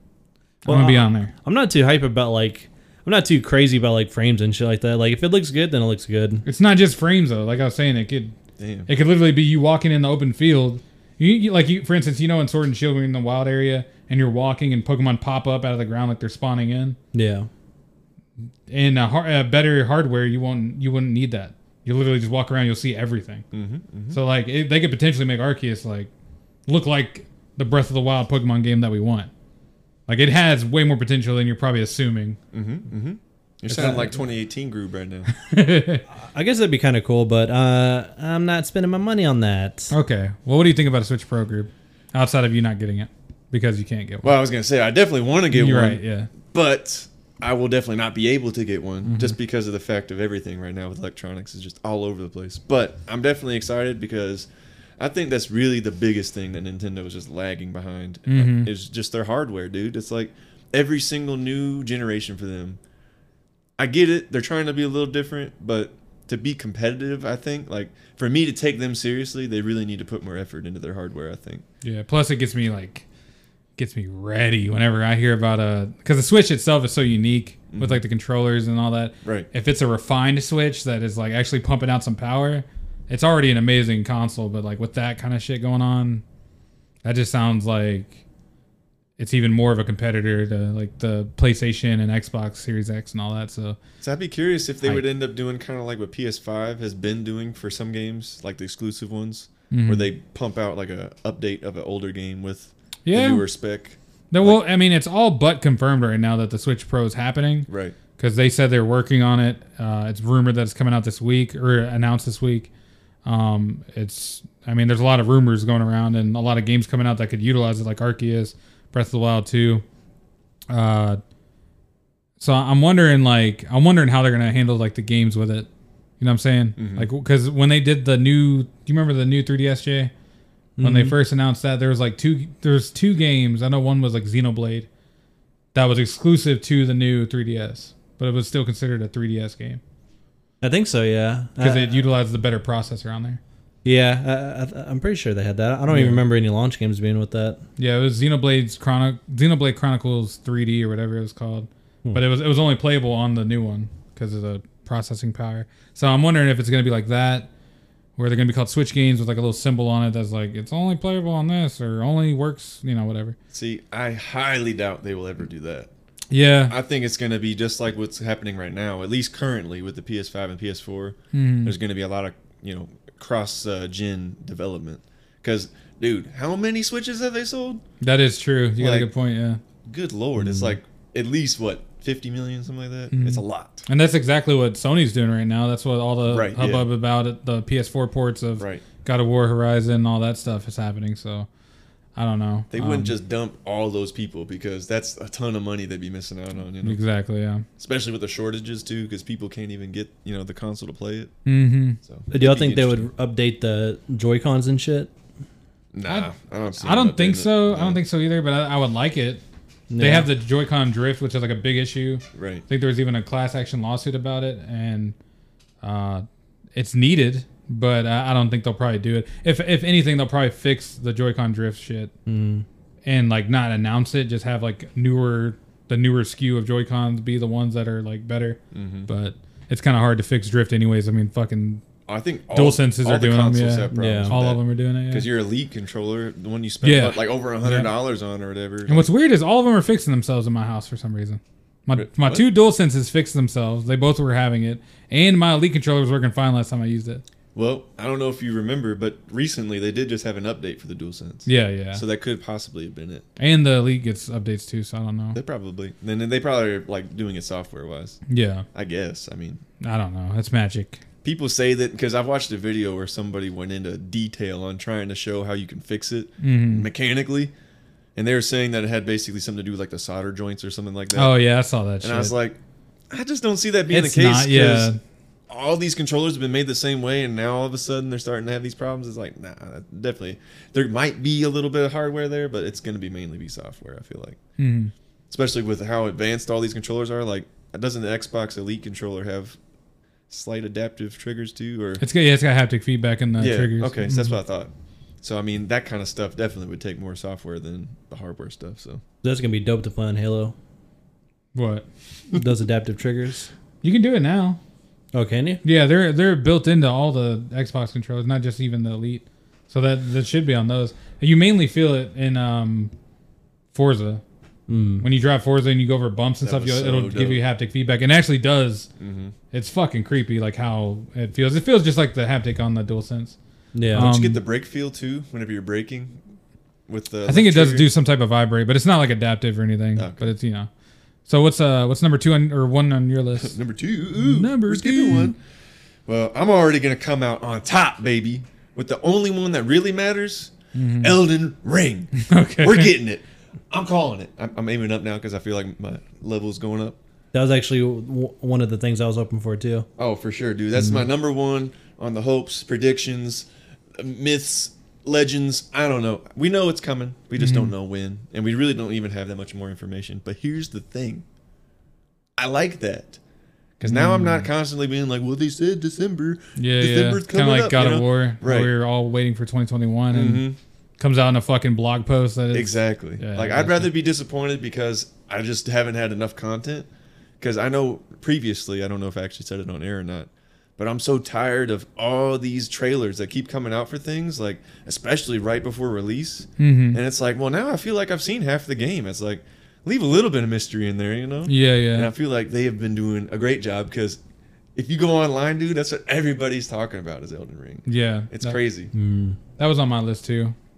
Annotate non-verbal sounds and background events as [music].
Well, gonna be I- on there. I'm not too hype about like. I'm not too crazy about like frames and shit like that. Like if it looks good, then it looks good. It's not just frames though. Like I was saying, it could damn. it could literally be you walking in the open field. You, you like you for instance, you know in Sword and Shield when you're in the wild area and you're walking and Pokemon pop up out of the ground like they're spawning in. Yeah. in a, har- a better hardware, you won't you wouldn't need that. You literally just walk around, you'll see everything. So like it, they could potentially make Arceus like look like the Breath of the Wild Pokemon game that we want. Like it has way more potential than you're probably assuming. [laughs] You're sounding like 2018 Groob right now. I guess that'd be kind of cool, but uh, I'm not spending my money on that. Okay, well, what do you think about a Switch Pro group outside of you not getting it because you can't get one? Well, I was gonna say I definitely want to get You're one, right. Yeah. but I will definitely not be able to get one just because of the fact of everything right now with electronics is just all over the place. But I'm definitely excited because I think that's really the biggest thing that Nintendo is just lagging behind uh, is just their hardware, dude. It's like every single new generation for them. I get it; they're trying to be a little different, but to be competitive, I think like for me to take them seriously, they really need to put more effort into their hardware. I think. Yeah. Plus, it gets me like gets me ready whenever I hear about a because the Switch itself is so unique Mm-hmm. with like the controllers and all that. Right. If it's a refined Switch that is like actually pumping out some power, it's already an amazing console. But like with that kind of shit going on, that just sounds like it's even more of a competitor to like the PlayStation and Xbox Series X and all that. So So I'd be curious if they I- would end up doing kind of like what PS5 has been doing for some games, like the exclusive ones, Mm-hmm. Mm. where they pump out like a update of an older game with Yeah. the newer spec. no, well, I mean, it's all but confirmed right now that the Switch Pro is happening. Right. because they said they're working on it. Uh, it's rumored that it's coming out this week or announced this week. Um, it's, I mean, there's a lot of rumors going around and a lot of games coming out that could utilize it, like Arceus, Breath of the Wild 2. Uh, so I'm wondering, like, I'm wondering how they're gonna handle like the games with it. You know what I'm saying? Like, because when they did the new, do you remember the new 3DS, Jay? When they first announced that, there was like two, there's two games. I know one was like Xenoblade, that was exclusive to the new 3DS, but it was still considered a 3DS game I think so. Yeah. because Uh, Ah. it utilized the better processor on there. yeah. I, I, I'm pretty sure they had that. I don't Yeah. even remember any launch games being with that. Yeah, it was Xenoblade's Chrono Xenoblade Chronicles 3D or whatever it was called, Hmm. but it was it was only playable on the new one because of the processing power. So I'm wondering if it's gonna be like that, where they're gonna be called Switch games with like a little symbol on it that's like it's only playable on this or only works, you know, whatever. See, I highly doubt they will ever do that. Yeah, I think it's going to be just like what's happening right now, at least currently with the PS5 and PS4. There's going to be a lot of you know cross uh, gen development. Because dude, how many Switches have they sold? that is true. You got a Like- good point. Yeah. Good lord, it's like at least what 50 million, something like that. It's a lot. And that's exactly what Sony's doing right now. That's what all the Right, yeah. hubbub about it, the PS4 ports of Right. God of War Horizon, all that stuff is happening. So I don't know. Um, They wouldn't just dump all those people because that's a ton of money they'd be missing out on, you know. exactly. Yeah. Especially with the shortages too, because people can't even get you know the console to play it. Mm-hmm. So Do y'all think they would update the Joy Cons and shit? Nah, I, don't. see I them don't think updating it. so. I No. don't think so either. But I, I would like it. They Yeah. have the Joy-Con drift, which is like a big issue. Right. I think there was even a class action lawsuit about it, and uh, it's needed. but I, I don't think they'll probably do it. If if anything, they'll probably fix the Joy-Con drift shit and like not announce it. Just have like newer the newer skew of Joy Cons be the ones that are like better. Mm-hmm. But it's kind of hard to fix drift, anyways. I mean, fucking I think all, dual senses all are the doing them. consoles Yeah, have problems all of them are doing it. Because Yeah. your elite controller, the one you spent Yeah. what, like over a hundred dollars on or whatever. And what's weird is all of them are fixing themselves in my house for some reason. My, Wait, my what? two dual senses fixed themselves. They both were having it, and my elite controller was working fine last time I used it. well, I don't know if you remember, but recently they did just have an update for the DualSense. Yeah, yeah. So that could possibly have been it. and the elite gets updates too, so I don't know. They probably then they probably are like doing it software wise. Yeah, I guess. I mean, I don't know. That's magic. people say that because I've watched a video where somebody went into detail on trying to show how you can fix it Mm-hmm. mechanically, and they were saying that it had basically something to do with like the solder joints or something like that. Oh yeah, I saw that. and shit. I was like, I just don't see that being It's the case. not- yeah. 'cause All these controllers have been made the same way, and now all of a sudden they're starting to have these problems. It's like, nah, that- definitely. There might be a little bit of hardware there, but it's going to be mainly be software. I feel like, Mhm. especially with how advanced all these controllers are. Like, doesn't the Xbox Elite controller have slight adaptive triggers too, or it's got yeah, it's got haptic feedback in the yeah, triggers. Mm. Mm-hmm. Okay, so that's what I thought. So I mean, that kind of stuff definitely would take more software than the hardware stuff. So That's gonna be dope to play on [laughs] Halo. What Those adaptive triggers. you can do it now. Oh, can you? Yeah, they're they're built into all the Xbox controllers, not just even the Elite. So that that should be on those. You mainly feel it in um, Forza. When you drive Forza and you go over bumps and That stuff, was you'll, so it'll give dope. Mm-hmm. you haptic feedback, and it actually does. It's fucking creepy, like how it feels. It feels just like the haptic on the DualSense. Yeah. Um, did you get the brake feel too whenever you're braking? With the I think it left does trigger? do some type of vibrate, but it's not like adaptive or anything. Okay. But it's you know. So what's uh what's number two on, or one on your list? Number two. Ooh, Number we're skipping two. one. Well, I'm already gonna come out on top, baby, with the only one that really matters, Elden Ring. Mm-hmm. [laughs] Okay. We're getting it. I'm calling it. I'm, I'm aiming up now because I feel like my level's going up. That was actually w- one of the things I was hoping for too. Oh, for sure, dude. That's Mm-hmm. my number one on the hopes, predictions, myths, legends. I don't know. We know it's coming. We just Mm-hmm. don't know when, and we really don't even have that much more information. But here's the thing. I like that. Because now I'm not constantly being like, well, they said December. Mm. Yeah, yeah. December's Kind of like up," God you of know? War. where Right. Mm-hmm. We were all waiting for 2021 and comes out in a fucking blog post that it's, Exactly. Yeah, like, gotcha. I'd rather be disappointed because I just haven't had enough content. Because I know previously, I don't know if I actually said it on air or not, but I'm so tired of all these trailers that keep coming out for things, like, especially right before release. Mm-hmm. And it's like, well, now I feel like I've seen half the game. It's like, leave a little bit of mystery in there, you know? Yeah, yeah. And I feel like they have been doing a great job because if you go online, dude, that's what everybody's talking about is Elden Ring. yeah. Mm. It's that, crazy. That was on my list too.